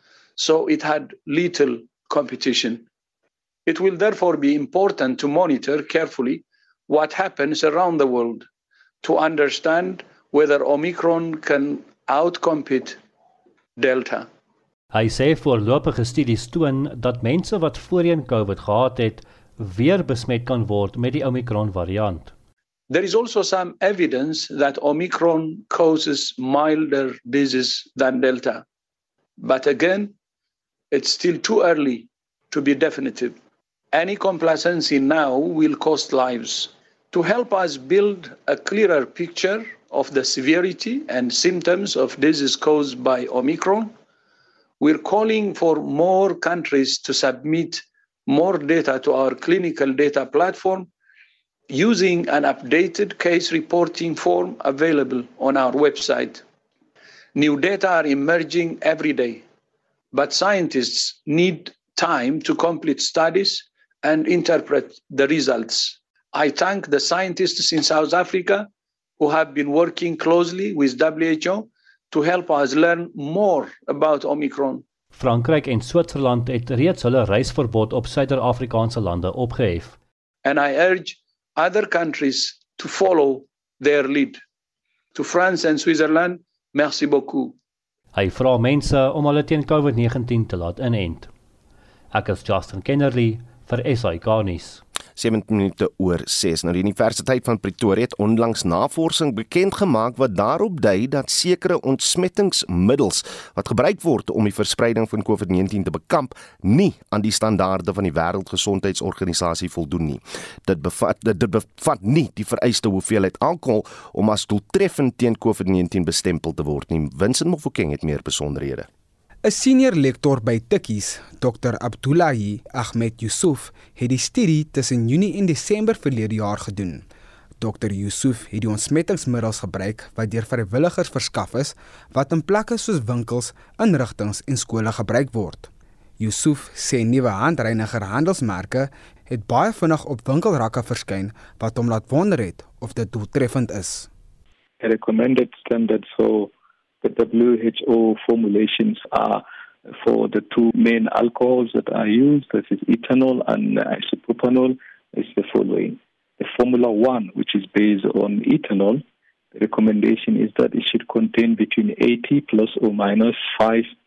so it had little competition. It will therefore be important to monitor carefully what happens around the world to understand whether Omicron can outcompete Delta. Hy sê voorlopige studies toon dat mense wat voorheen COVID gehad het, weer besmet kan word met die Omicron variant. There is also some evidence that Omicron causes milder disease than Delta. But again, it's still too early to be definitive. Any complacency now will cost lives. To help us build a clearer picture of the severity and symptoms of disease caused by Omicron, we're calling for more countries to submit more data to our clinical data platform using an updated case reporting form available on our website. New data are emerging every day, but scientists need time to complete studies and interpret the results. I thank the scientists in South Africa who have been working closely with WHO to help us learn more about Omicron. Frankryk en Switserland het reeds hulle reisverbod op Suider-Afrikaanse lande opgehef. And I urge other countries to follow their lead. To France and Switzerland, merci beaucoup. Hy vra mense om hulle teen COVID-19 te laat inent. Ek is Justin Kennerly vir SAK nuus. 17 minute oor 6. Nou die Universiteit van Pretoria het onlangs navorsing bekend gemaak wat daarop dui dat sekere ontsmettingsmiddels wat gebruik word om die verspreiding van COVID-19 te bekamp, nie aan die standaarde van die Wêreldgesondheidsorganisasie voldoen nie. Dit bevat dit bevat nie die vereiste hoeveelheid alkohol om as doeltreffend teen COVID-19 bestempel te word nie. Vincent Mofokeng het meer besonderhede. 'n Senior lektor by Tikkies, Dr. Abdullahi Ahmed Yusuf, het die studie tussen Junie en Desember verlede jaar gedoen. Dr. Yusuf het die ontsmettingsmiddels gebruik wat deur vrywilligers verskaf is wat in plekke soos winkels, inrigtinge en skole gebruik word. Yusuf sê nuwe handreiniger handelsmerke het baie vinnig op winkelrakke verskyn wat hom laat wonder het of dit doeltreffend is. A recommended standard for the WHO formulations are for the two main alcohols that are used, that is ethanol and isopropanol, is the following. The Formula 1, which is based on ethanol, the recommendation is that it should contain between 80 plus or minus 5